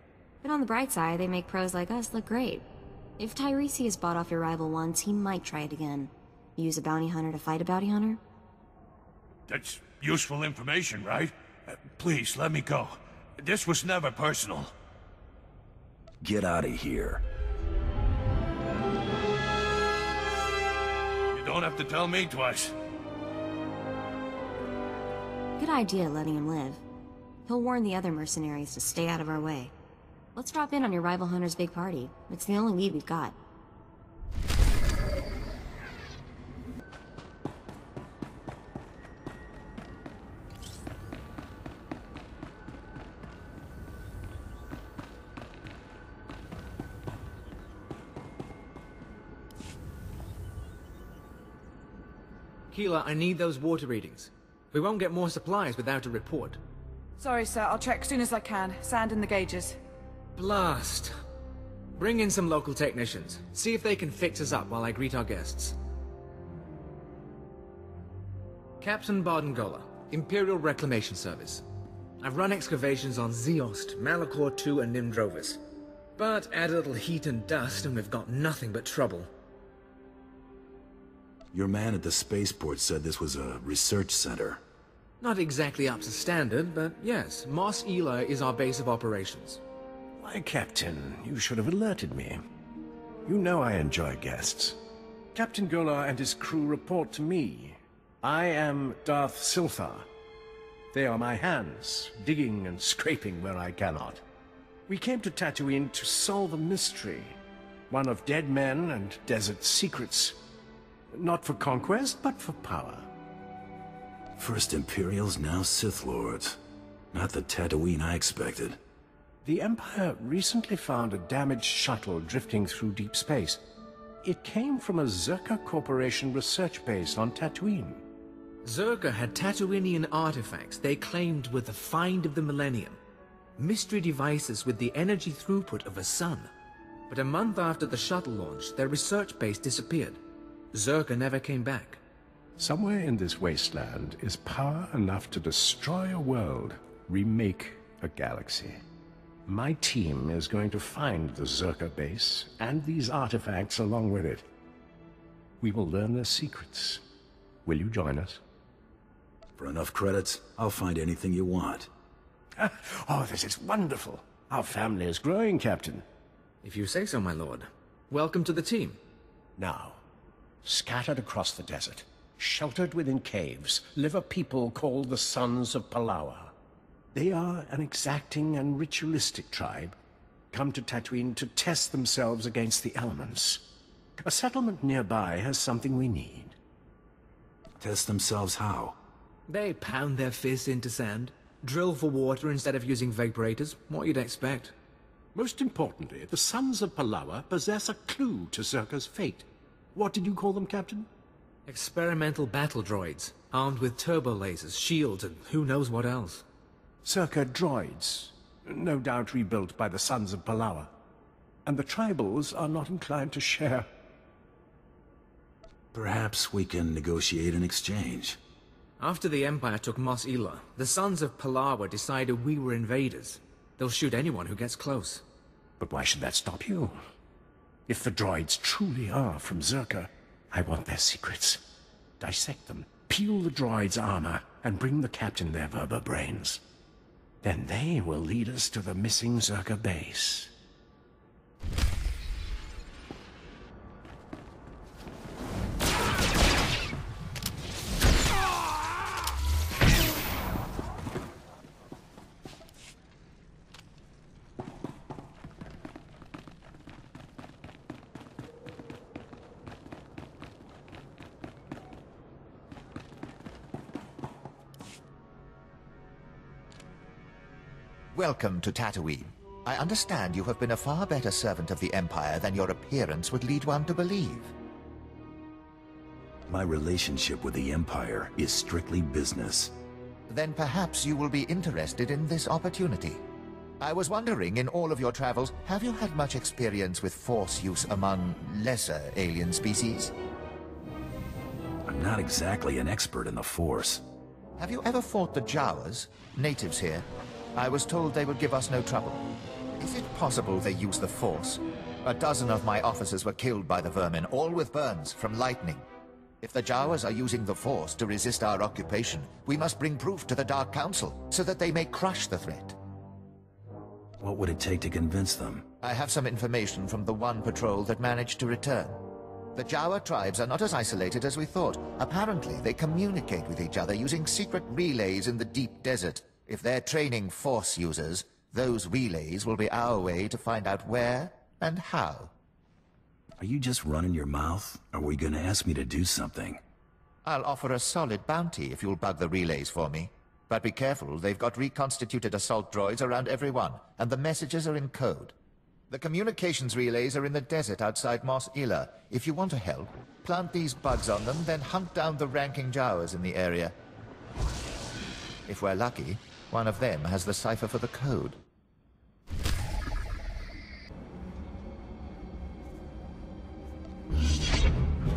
But on the bright side, they make pros like us look great. If Tyrese has bought off your rival once, he might try it again. Use a bounty hunter to fight a bounty hunter? That's useful information, right? Uh, please, let me go. This was never personal. Get out of here. You don't have to tell me twice. Good idea letting him live. He'll warn the other mercenaries to stay out of our way. Let's drop in on your rival hunter's big party. It's the only lead we've got. Keeler, I need those water readings. We won't get more supplies without a report. Sorry, sir. I'll check as soon as I can. Sand in the gauges. Blast. Bring in some local technicians. See if they can fix us up while I greet our guests. Captain Bardengola, Imperial Reclamation Service. I've run excavations on Zeost, Malachor II, and Nimdrovis. But add a little heat and dust and we've got nothing but trouble. Your man at the spaceport said this was a research center. Not exactly up to standard, but yes, Mos Ila is our base of operations. Why, Captain, you should have alerted me. You know I enjoy guests. Captain Golar and his crew report to me. I am Darth Silthar. They are my hands, digging and scraping where I cannot. We came to Tatooine to solve a mystery. One of dead men and desert secrets. Not for conquest, but for power. First Imperials, now Sith Lords. Not the Tatooine I expected. The Empire recently found a damaged shuttle drifting through deep space. It came from a Czerka Corporation research base on Tatooine. Czerka had Tatooinian artifacts they claimed were the find of the Millennium. Mystery devices with the energy throughput of a sun. But a month after the shuttle launch, their research base disappeared. Czerka never came back. Somewhere in this wasteland is power enough to destroy a world, remake a galaxy. My team is going to find the Czerka base and these artifacts along with it. We will learn their secrets. Will you join us? For enough credits, I'll find anything you want. oh, this is wonderful. Our family is growing, Captain. If you say so, my lord. Welcome to the team. Now, scattered across the desert, sheltered within caves, live a people called the Sons of Palawa. They are an exacting and ritualistic tribe, come to Tatooine to test themselves against the elements. A settlement nearby has something we need. Test themselves how? They pound their fists into sand, drill for water instead of using vaporators, what you'd expect. Most importantly, the Sons of Palawa possess a clue to Czerka's fate. What did you call them, Captain? Experimental battle droids, armed with turbo lasers, shields, and who knows what else. Czerka droids, no doubt rebuilt by the Sons of Palawa. And the Tribals are not inclined to share. Perhaps we can negotiate an exchange. After the Empire took Mos Ila, the Sons of Palawa decided we were invaders. They'll shoot anyone who gets close. But why should that stop you? If the droids truly are from Czerka, I want their secrets. Dissect them, peel the droid's armor, and bring the captain their verbobrains. Then they will lead us to the missing Czerka base. Welcome to Tatooine. I understand you have been a far better servant of the Empire than your appearance would lead one to believe. My relationship with the Empire is strictly business. Then perhaps you will be interested in this opportunity. I was wondering, in all of your travels, have you had much experience with Force use among lesser alien species? I'm not exactly an expert in the Force. Have you ever fought the Jawas, natives here? I was told they would give us no trouble. Is it possible they use the Force? A dozen of my officers were killed by the vermin, all with burns from lightning. If the Jawas are using the Force to resist our occupation, we must bring proof to the Dark Council, so that they may crush the threat. What would it take to convince them? I have some information from the one patrol that managed to return. The Jawa tribes are not as isolated as we thought. Apparently, they communicate with each other using secret relays in the deep desert. If they're training Force users, those relays will be our way to find out where and how. Are you just running your mouth? Or were you gonna ask me to do something? I'll offer a solid bounty if you'll bug the relays for me. But be careful, they've got reconstituted assault droids around every one, and the messages are in code. The communications relays are in the desert outside Mos Ila. If you want to help, plant these bugs on them, then hunt down the ranking Jawas in the area. If we're lucky, one of them has the cipher for the code.